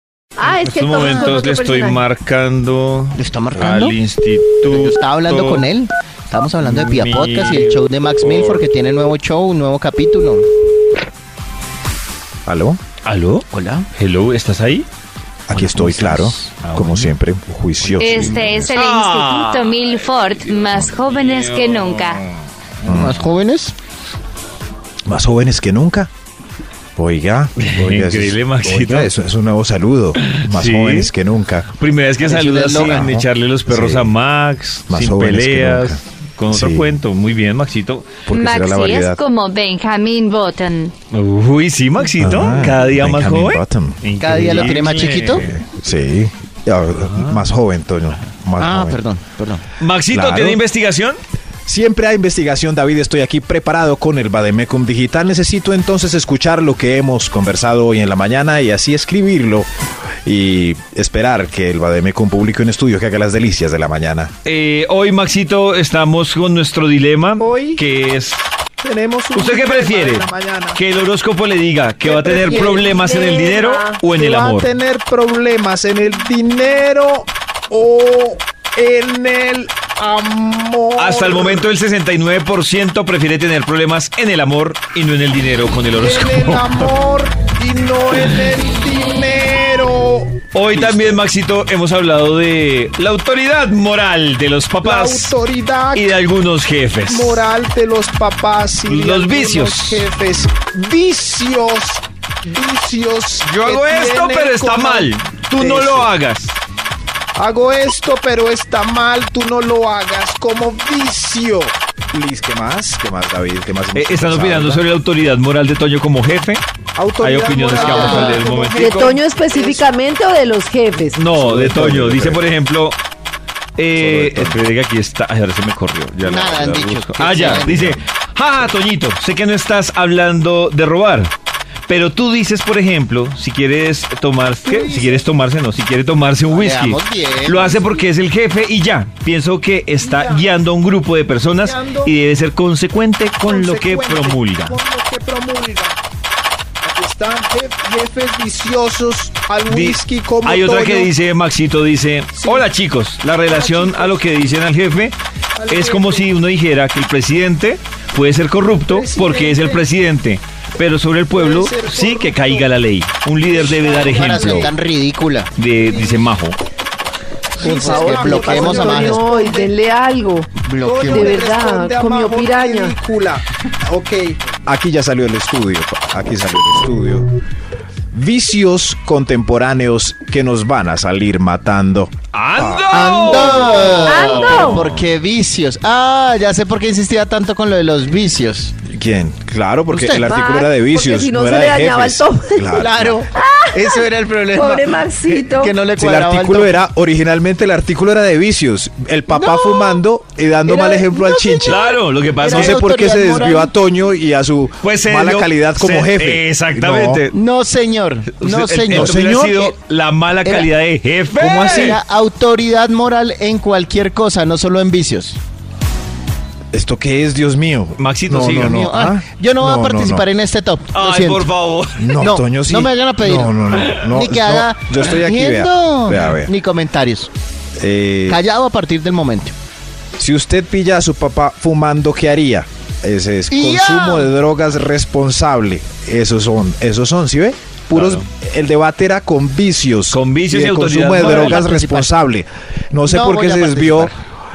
Ah, En estos momentos le estoy marcando ¿Le está marcando? al instituto. Yo estaba hablando con él. Estábamos hablando de Pia Mi- Podcast y el show de Max Milford que tiene nuevo show, un nuevo capítulo. ¿Aló? ¿Aló? Hola. Hello, ¿estás ahí? Aquí estoy, claro. Ah, Como bueno. siempre, juicioso. Este es el Ah, Instituto Milford, más jóvenes que nunca. ¿Más jóvenes? Más jóvenes que nunca. Oiga, oiga, eso es- Increíble, Maxito. oiga, eso es un nuevo saludo. Más Sí. jóvenes que nunca. Primera vez que Parece saludas una loca, sin ¿no? echarle los perros Sí. a Max, Más sin jóvenes que peleas, nunca. con otro Sí. cuento. Muy bien, Maxito. Porque será la Maxi es variedad. como Benjamin Button. Uy, sí, Maxito. Ah, cada día más Benjamin joven. Button. Cada día lo tiene más Increíble. chiquito. Sí. Ah, Más joven, Toño. Más Ah, joven. perdón, perdón. Maxito, Claro. ¿tiene investigación? Siempre hay investigación, David. Estoy aquí preparado con el Bademecum Digital. Necesito entonces escuchar lo que hemos conversado hoy en la mañana y así escribirlo y esperar que el Bademecum Público en Estudio que haga las delicias de la mañana. Eh, hoy, Maxito, estamos con nuestro dilema, Hoy. que es... Tenemos un ¿Usted qué dilema prefiere? en la mañana. ¿Que el horóscopo le diga que va a tener prefiere? problemas en el dinero o en ¿Que el va amor? a tener problemas en el dinero o en el amor? Hasta el momento el 69% prefiere tener problemas en el amor y no en el dinero con el En el horóscopo. amor y no en el dinero. Hoy también, Maxito, hemos hablado de la autoridad moral de los La papás autoridad y de algunos jefes. moral de los papás y de Los algunos vicios. jefes. Vicios. Vicios. Yo que hago esto, tienen pero está con mal. Tú no eso. lo hagas. Hago esto, pero está mal. Tú no lo hagas como vicio. Liz, ¿qué más? ¿Qué más, David? ¿Qué más? Eh, están opinando sobre la autoridad moral de Toño como jefe. Hay opiniones que vamos a leer un momento. ¿De Toño específicamente o de los jefes? No, de Toño. Toño, Dice, creo. por ejemplo. Eh, Solo de Toño. espere, aquí está. Ay, ahora se me corrió. Ya la- Nada la han dicho. busco. Ah, ya. Dice, ja, ja, Toñito, sé que no estás hablando de robar. Pero tú dices, por ejemplo, si quieres tomar, ¿qué? si quieres tomarse, no, si quiere tomarse un whisky, Veamos bien. lo hace porque es el jefe y ya. Pienso que está guiando a un grupo de personas y debe ser consecuente con lo que promulga. Con lo que promulga. Aquí están jef- jefes viciosos al Di- whisky como Hay otra que Toño. dice, Maxito dice, hola chicos, la relación a lo que dicen al jefe es como si uno dijera que el presidente puede ser corrupto porque es el presidente, pero sobre el pueblo Puede ser sí que corrupto. caiga la ley. Un líder debe dar Para ser ejemplo, tan ridícula. de- dice Majo. Por favor, Majo, bloqueemos a Toño, Majes. No, y denle algo. Bloqueemos. De verdad, comió piraña. Ok. Aquí ya salió el estudio. Aquí salió el estudio. Vicios contemporáneos que nos van a salir matando. ¡Ando! ¡Ando! ¡Ando! Pero ¿Por qué vicios? Ah, ya sé por qué insistía tanto con lo de los vicios. ¿Quién? Claro, porque Usted. el artículo Ah, era de porque vicios. si no no se era le de dañaba el jefes. tope. Claro. Eso era el problema. Pobre Maxito. Que, que no le Si el cuadraba el artículo tope. era, originalmente el artículo era de vicios. El papá fumando y dando Era- mal ejemplo al no, chinche. Claro, lo que pasa No es sé por qué se autoridad desvió moral. a Toño y a su Pues se mala dio- calidad como se- jefe. exactamente. No, señor. No, Usted- el- el- señor. hubiera señor. sido la mala Era- calidad de jefe. ¿Cómo así? Era autoridad moral en cualquier cosa, no solo en vicios. No. ¿Esto qué es, Dios mío? Maxito, no, siga. no, no. Ah, ¿Ah? Yo no voy a no, participar no. en este top. lo Ay, siento. por favor. No, No, Toño, sí. no me vayan a pedir. No, no, no. no, ni que no. haga. Yo estoy aquí, vea. riendo, Vea, vea. Ni comentarios. Eh, Callado a partir del momento. si usted pilla a su papá fumando, ¿qué haría? Ese es ¡Ya! consumo de drogas responsable. Esos son, esos son, ¿sí ve? Puros, el debate era con vicios. Con vicios y el autoridad consumo de moral. drogas Voy a participar. responsable. No sé No por qué voy a se desvió